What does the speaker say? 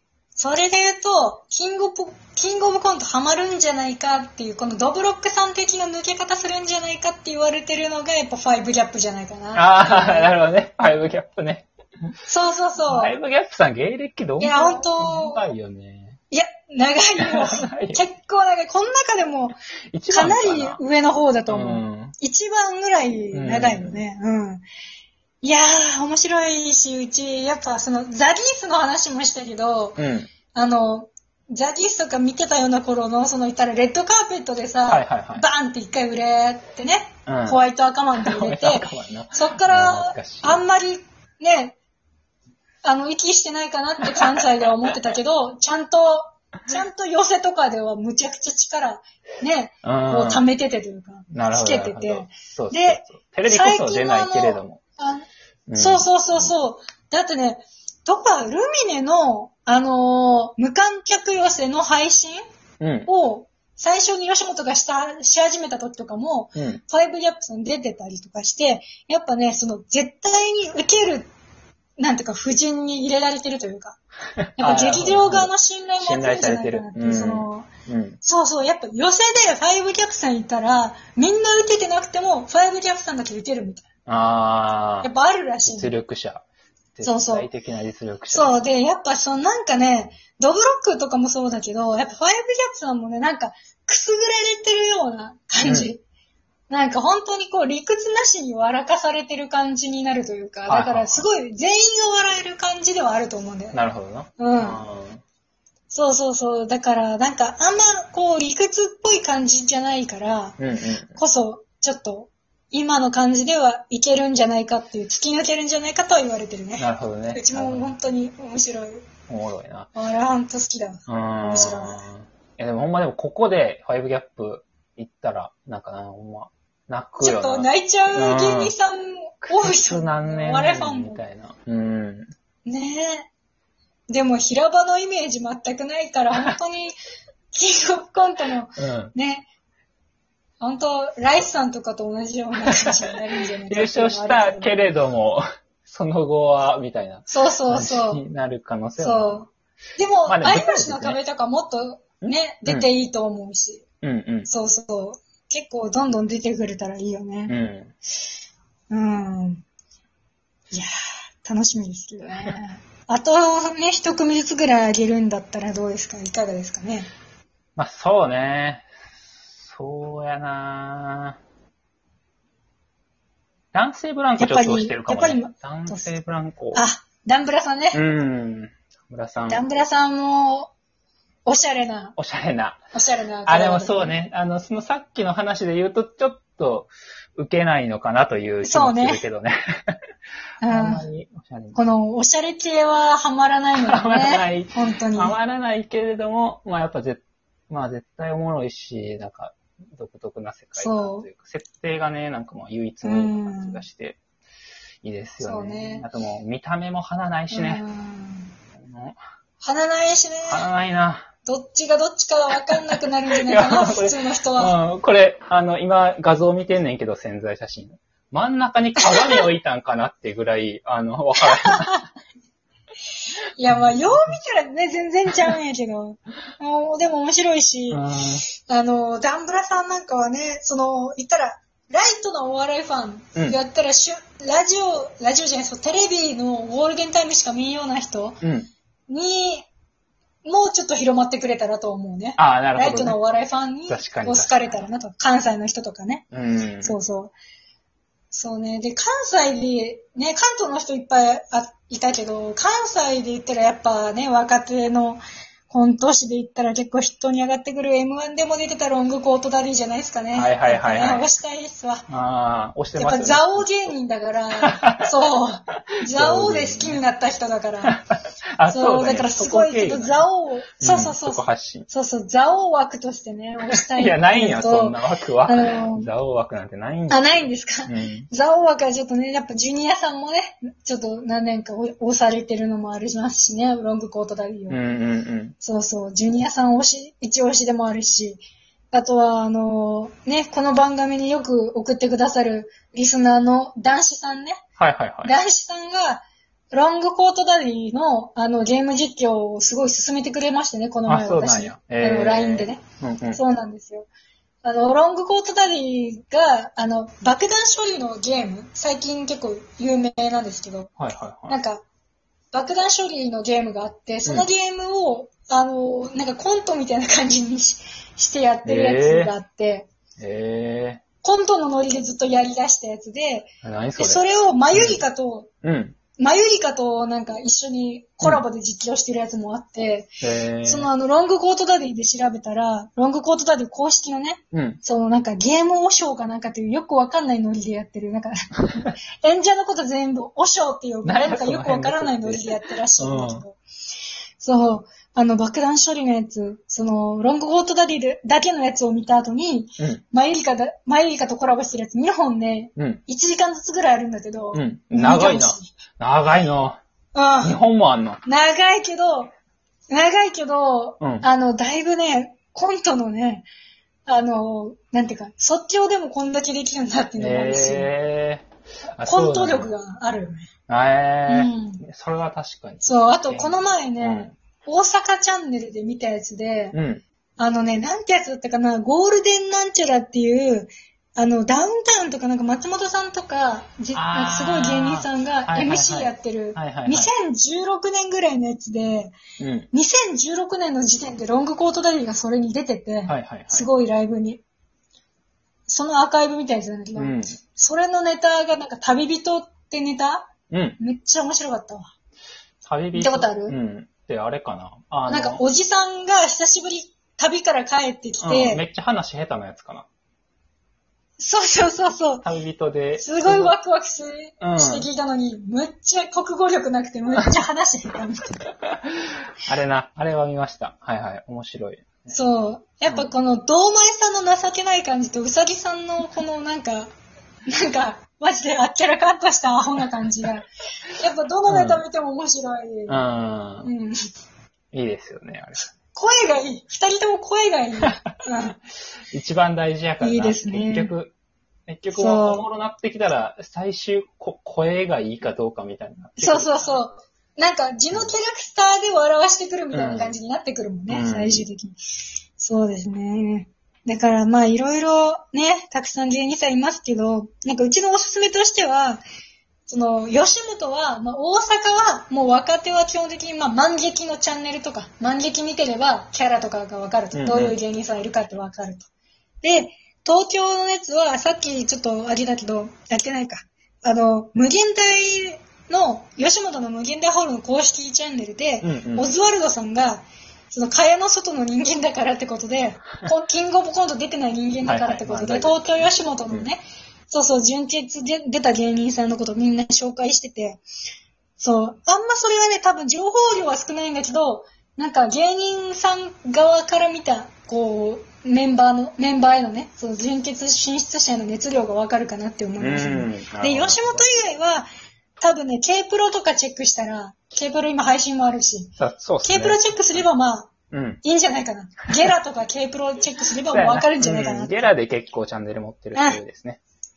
それで言うと、キングオブ、キングオブコントハマるんじゃないかっていう、このドブロックさん的な抜け方するんじゃないかって言われてるのが、やっぱファイブギャップじゃないかな。ああ、なるほどね。ファイブギャップね。そうそうフそうァイ。ブギャップさん芸歴どんぐらいやほんと長いよね。いや、長いよ。長いよ結構長い。この中でも、一か番なかり上の方だと思う。うん。一番ぐらい長いよね。うん。いやー、面白いし、うち、やっぱその、ザギースの話もしたけど、うん。あの、ザギースとか見てたような頃の、その、いたらレッドカーペットでさ、はいはいはいバーンって一回売れってね、うんホワイト赤マンで 売れて、そっから懐かしい、あんまりね、あの、息してないかなって関西では思ってたけ ど、ちゃんと、ちゃんと寄せとかではむちゃくちゃ力、ね、うをん。貯めててというか、なるほつど。けてなるほど。てそうそうそうでテレビこそ出ないけれども。あんそうそうそうそう。だってね、どこかルミネの、あのー無観客寄せの配信うん。を最初に吉本がした、し始めた時とかも、うん。ファイブギャップさん出てたりとかして、やっぱね、その絶対に受ける、なんていうか、不人に入れられてるとい うか、やっぱ劇場側の信頼もあってるんじゃないかなってい信頼されてるうんう、その、うん。そうそう、やっぱ寄せでファイブギャップさんいたら、みんな受けてなくても、ファイブギャップさんだけ受けるみたいあな。やあっ、ぱあるらしいの実力者。そうそう絶対的な実力者。う。そう、で、やっぱそのなんかね、ドブロックとかもそうだけど、やっぱファイブギャップさんもね、なんか、くすぐられてるような感じ。なんか本当にこう理屈なしに笑かされてる感じになるというか、はいはいだからすごい全員が笑える感じではあると思うんだよね。なるほどな。うん。あーそうそうそう。だから、なんか、あんま、こう、理屈っぽい感じじゃないから、うんうん。こそ、ちょっと、今の感じではいけるんじゃないかっていう、突き抜けるんじゃないかとは言われてるね。なるほどね。うちもなるほど本当に面白い。おもろいな。あれ、本当好きだわ。うーん。面白いいやでもほんまでもここで5ギャップ行ったら、なんかな、ほんま、泣くちょよっとな。泣いちゃう芸人さん多いし、く何年お笑いファンみも。たいな。うん。ねえ。でも平場のイメージ全くない から、本当に、キングオブコントのうん。ね、本当ライスさんとかと同じような感じになるんじゃないかっていうのはあるけ優ど勝したけれども、その後は、みたいなそうそう感じそう。になる可能性はあそう。でも、まあでも有吉の壁とかもっとね、うん出ていいと思うし。る。うんうん。そうそう。結構どんどん出てくれたらいいよね。うん。うん。いやー、楽しみですけどね。あとね、一組ずつぐらいあげるんだったらどうですかいかがですかねまあそうね。そうやな男性ブランコちょっと押してるかもやっぱねり。男性ブランコ。あ、ダンブラさんね。うん。村さダンん、ブラさんも、おしゃれな、おしゃれな。おしゃれな。あ、でもそう。ね。あの、そのさっきの話で言うと、ちょっと、受けないのかなという気もするけどね。う あんまん。り、おしゃれに。この、おしゃれ系はハマらないのはまらなね。い。本当に。はまらないけれども、まあやっぱ絶、まあ絶対おもろいし、なんか、独特な世界観というか、設定がね、なんかもう唯一無二な感じがして、いいですよね。そうねあともう、見た目も花ないしうね。んもう花ないしね。花ないな。どっちがどっちかわかんなくなるんじゃないいかやな、こ普れ通の人は。うん、これ、あの、今、画像見てんねんけど、潜在写真。真ん中に鏡置いたんかなってぐらい、あの、わからへん。いや、まあ、よう見たらね、全然ちゃうんや けど。もうでも面白いし、うんあの、ダンブラさんなんかはね、その、言ったら、ライトなお笑いファンやったらしゅ、ラジオ、ラジオじゃないそう、テレビのゴールデンタイムしか見んような人うん。に、もうちょっと広まってくれたらと思うね。ああ、なライるほトなおど、ね。笑いファンに、こ確かにう好かれたらなと。関西の人とかね。うん。そうそう。そうね。で、関西で、ね、関東の人いっぱいあいたけど、関西で言ったらやっぱね、若手の本都市で言ったら結構人に上がってくる M1 でも出てたロングコートダディじゃないですかね。はいはいはいはいやっぱ ね押したいですわ。ああ、押してやっますぱよ、ね。ザオ芸人 だから、そう。ザオで好きになった人だから。あ、そう、だねからすごいけど、そこ経由ザオを、そうそうそんうそこ。発信。そうそう、ザオ枠としてね、押したい。いや、ないんや、そんな。枠はあの。ーザオ枠なんてないんや。あ、ないんですか。うん。ザオ枠はちょっとね、やっぱジュニアさんもね、ちょっと何年かお押されてるのもありますしね、ロングコートダディを。うんうんそうそう、ジュニアさん推し、一押しでもあるし、あとは、あのーね、この番組によく送ってくださるリスナーの男子さんね、はいはいはい。男子さんが、ロングコートダディの、あの、ゲーム実況をすごい勧めてくれましてね、この前あそうなん私に。やあえーの、LINE でね。うんうん。そうなんですよ。あの、ロングコートダディが、あの、爆弾処理のゲーム、最近結構有名なんですけど、はいはいは。ないんか、爆弾処理のゲームがあって、そのゲームを、あの、なんかコントみたいな感じにししてやってるやつがあって、えコントのノリでずっとやり出したやつで、えー。何そでれそれをマユリカと、うん。マユリカとなんか一緒にコラボで実況してるやつもあって、ええー。そのあの、ロングコートダディで調べたら、ロングコートダディ公式のね、うん。そのなんかゲーム和尚かなんかというよくわかんないノリでやってる、な んか演者のこと全部和尚って呼ぶ、何やなんかよくわからないノリでやってらっしゃるそのんだけ変など。そう、あの爆弾処理のやつ、そのロングコートダディでだけのやつを見た後に、うん。マユリカだ、マユリカとコラボしてるやつ2本ね、うん。 1時間ずつぐらいあるんだけど、うん。長いな。長いの。な。う日ん。本もあんの。長いけど、長いけど、うんあの、だいぶね、コントのね、あの、なんていうか、即興でもこんだけできるんだっていうのもあるし、えーあコント力そうがあるよね。なんや。えうんえー。それは確かに。そう、あとこの前ね、大阪チャンネルで見たやつで、うん。あのね、なんてやつだったかな、ゴールデンなんちゃらっていう、あの、ダウンタウンとかなんか松本さんとか、じなんかすごい芸人さんがあーはいはいはい MC やってる、はいはいはい2016年ぐらいのやつで、うん。 2016年の時点でロングコートダディがそれに出てて、はいはいはい。すごいライブに。そのアーカイブみたいなやつなんだけど、うん。それのネタがなんか旅人ってネタうん。めっちゃ面白かったわ。旅人。行ったことあるうん。ってあれかなあのなんか、おじさんが久しぶり、旅から帰ってきうんめて、っちゃ話下手なやつかな。そうそうそうそう。旅人で。すごいわ。ワクワクすうんして聞いたのに、むっちゃ国語力なくて、むっちゃ話してたみたいな。あれな、あれは見ました。はいはい、面白い。そう。やっぱこの、堂前さんの情けない感じと、うさぎさんのこのなんか、なんか、マジであっけらかんとしたアホな感じが、やっぱどのネタ見ても面白い。うん。ういん。いですよね、あれ。声がいい。二人とも声がいい。うん一番大事やからな。いいですね結局、結局、そうおもろなってきたら、最終こ、声がいいかどうかみたいな。そうそうう。そう。なんか、字のキャラクターで笑わしてくるみたいな感じになってくるもんね、うん最終的に。そうですね。だからまあいろいろね、たくさん芸人さんいますけど、なんかうちのおすすめとしては、その、吉本は、まあ大阪は、もう若手は基本的にまあ万劇のチャンネルとか、万劇見てればキャラとかがわかると。うんうんどういう芸人さんいるかってわかると。で、東京のやつは、さっきちょっとあげたけど、やってないか。あの、無限大の、吉本の無限大ホールの公式チャンネルで、うんうんオズワルドさんが、その、蚊帳の外の人間だからってこと で、こキングオブコント出てない人間だからってことで、はいはいまあ東京吉本のね、そうそう、純潔で出た芸人さんのことみんな紹介してて、そう。あんまそれはね、多分情報量は少ないんだけど、なんか芸人さん側から見た、こう、メンバーの、メンバーへのね、その純潔進出者への熱量がわかるかなって思いますね、うんで、吉な本以るほど外は、多分ね、K プロとかチェックしたら、K プロ今配信もあるし、さそうっすね。 K プロチェックすればまあ、うん。いいんじゃないかな。ゲラとか K プロチェックすればもうわかるんじゃないかうな。ゲラで結構チャンネル持ってる人ですね。